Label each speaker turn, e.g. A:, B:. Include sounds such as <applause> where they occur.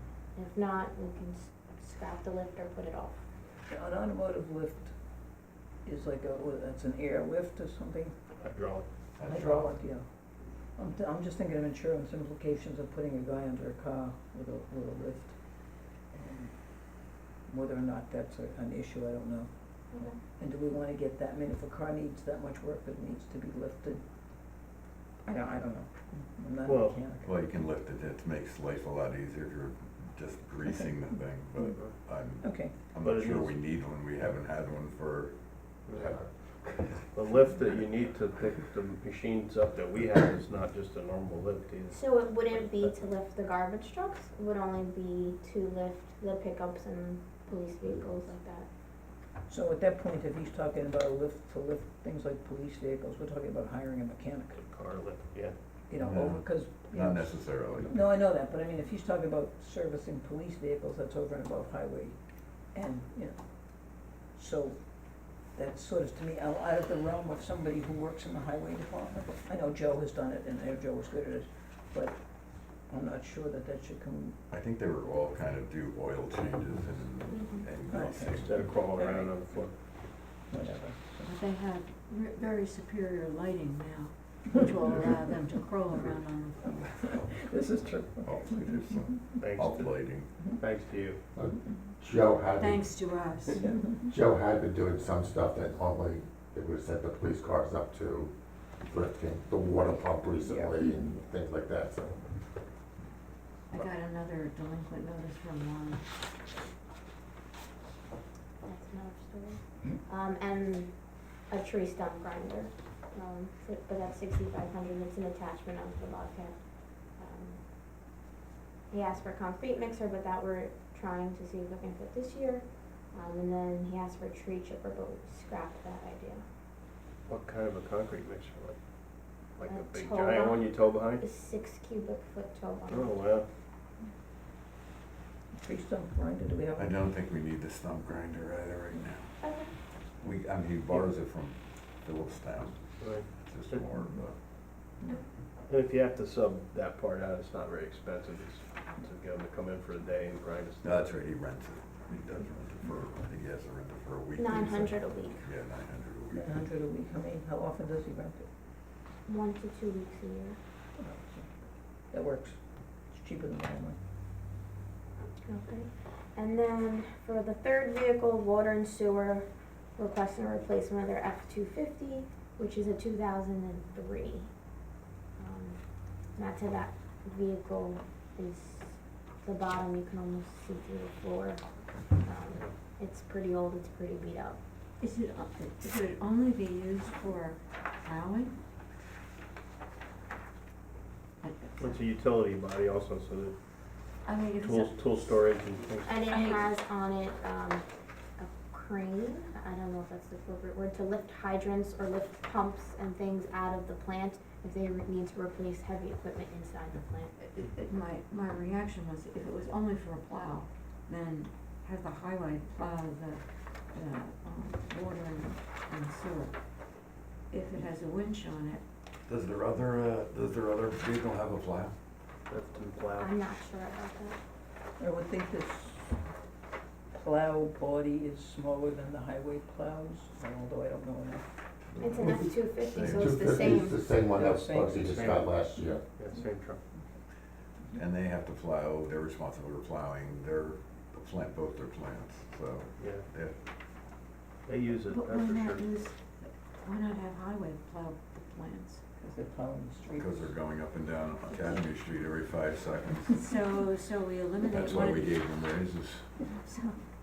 A: If not, we can s- scrap the lift or put it off.
B: An automotive lift is like a, what, that's an air lift or something?
C: Hydraulic.
B: Hydraulic, yeah. I'm, th- I'm just thinking of insurance implications of putting a guy under a car with a, with a lift. Um, Whether or not that's a- an issue, I don't know. And do we wanna get that, I mean, if a car needs that much work, it needs to be lifted? I don't, I don't know. I'm not
C: Well-
B: a mechanic.
D: Well, you can lift it, it makes life a lot easier if you're just greasing the thing, but I'm,
B: Okay,
D: I'm
C: But
D: not
C: it
D: sure
C: is-
D: we need one, we haven't had one for,
C: The lift that you need to pick the machines up that we have is not just a normal lift either.
A: So it wouldn't be to lift the garbage trucks, it would only be to lift the pickups and police vehicles like that.
B: so at that point, if he's talking about a lift to lift things like police vehicles, we're talking about hiring a mechanic,
C: Car lift, yeah.
B: you know,
D: Yeah.
B: over, cause, you know,
D: not necessarily.
B: No, I know that, but I mean, if he's talking about servicing police vehicles, that's over and above highway, and, you know, so, that's sort of, to me, out out of the realm of somebody who works in the highway department. I know Joe has done it, and I know Joe was good at it, but I'm not sure that that should come,
D: I think they were all kind of do oil changes and,
E: Mm-hmm.
D: and
B: Okay.
D: greasing.
C: Instead of crawling around on the floor.
B: whatever.
E: but they have re- very superior lighting now, which will allow uh, them to crawl around on the floor.
B: <laughs> This is true.
D: Hopefully there's Oh, some
C: Thanks to,
D: uplighting.
C: thanks to you.
F: Joe had, been-
E: Thanks to us.
F: Joe had been doing some stuff that only, it would set the police cars up to lifting the water pump recently and things like that, so.
E: I got another delinquent notice from one.
A: That's another story. Um, and a tree stump grinder, um, for- but that's sixty-five hundred, it's an attachment of the Bobcat. Um, He asked for a concrete mixer, but that we're trying to see if we can fit this year. Um, and then he asked for a tree chipper, but we scrapped that idea.
C: What kind of a concrete mixer, like, like a
A: A
C: big
A: tow
C: giant
A: bar.
C: one you tow behind?
A: The six cubic foot tow
C: Oh,
A: bar.
C: wow.
B: Tree stump grinder, do we have?
D: I don't think we need the stump grinder either right now.
A: Okay.
D: We, I mean, he borrows it from Phillipstown,
C: Right.
D: it's just more of a,
C: And if you have to sub that part out, it's not very expensive, it's to get them to come in for a day and grind us.
D: no, that's right, he rents it. He does rent it for, I think he has to rent it for a week.
A: Nine hundred a week,
D: Yeah, nine hundred a week.
B: Nine hundred a week, how many, how often does he rent it? Oh,
A: one to two weeks a year.
B: That works, it's cheaper than highway.
A: Okay, and then for the third vehicle, water and sewer, requesting a replacement of their F two fifty, which is a two thousand and three. Um, Not to that vehicle is the bottom, you can almost see through the floor. Um, It's pretty old, it's pretty beat up.
E: Is it, o- could it only be used for plowing? I-
C: It's a utility body also, so the
E: I mean, if it's,
C: tools,
E: a-
C: tool storage and things.
A: And it
E: I-
A: has on it, um, a crane, I don't know if that's the appropriate word, to lift hydrants or lift pumps and things out of the plant if they re- need to replace heavy equipment inside the plant.
E: it- it- my, my reaction was, if it was only for a plow, then have the highway plow the, the, um, water and- and sewer. If it has a winch on it,
D: Does their other, uh, does their other vehicle have a plow?
C: Lift and plow.
A: I'm not sure about that.
B: I would think this plow body is smaller than the highway plows, although I don't know enough.
A: It's an F two fifty, so
D: Same.
A: it's the
F: 250
A: same.
F: is the same one
B: Yeah,
F: that
B: same,
F: Bugsy just
C: same.
F: got last year.
C: Yeah, same truck.
D: And they have to plow, they're responsible for plowing their plant, both their plants, so,
C: Yeah,
D: yeah.
C: they use it,
E: but why
C: that's for
E: not
C: sure.
E: use, why not have highway plow the plants?
B: Cause they're plowing the streets.
D: Because they're going up and down Academy Street every five seconds.
E: So, so we eliminate
D: That's why
E: one of
D: we
E: the,
D: gave them raises,
E: <laughs> so,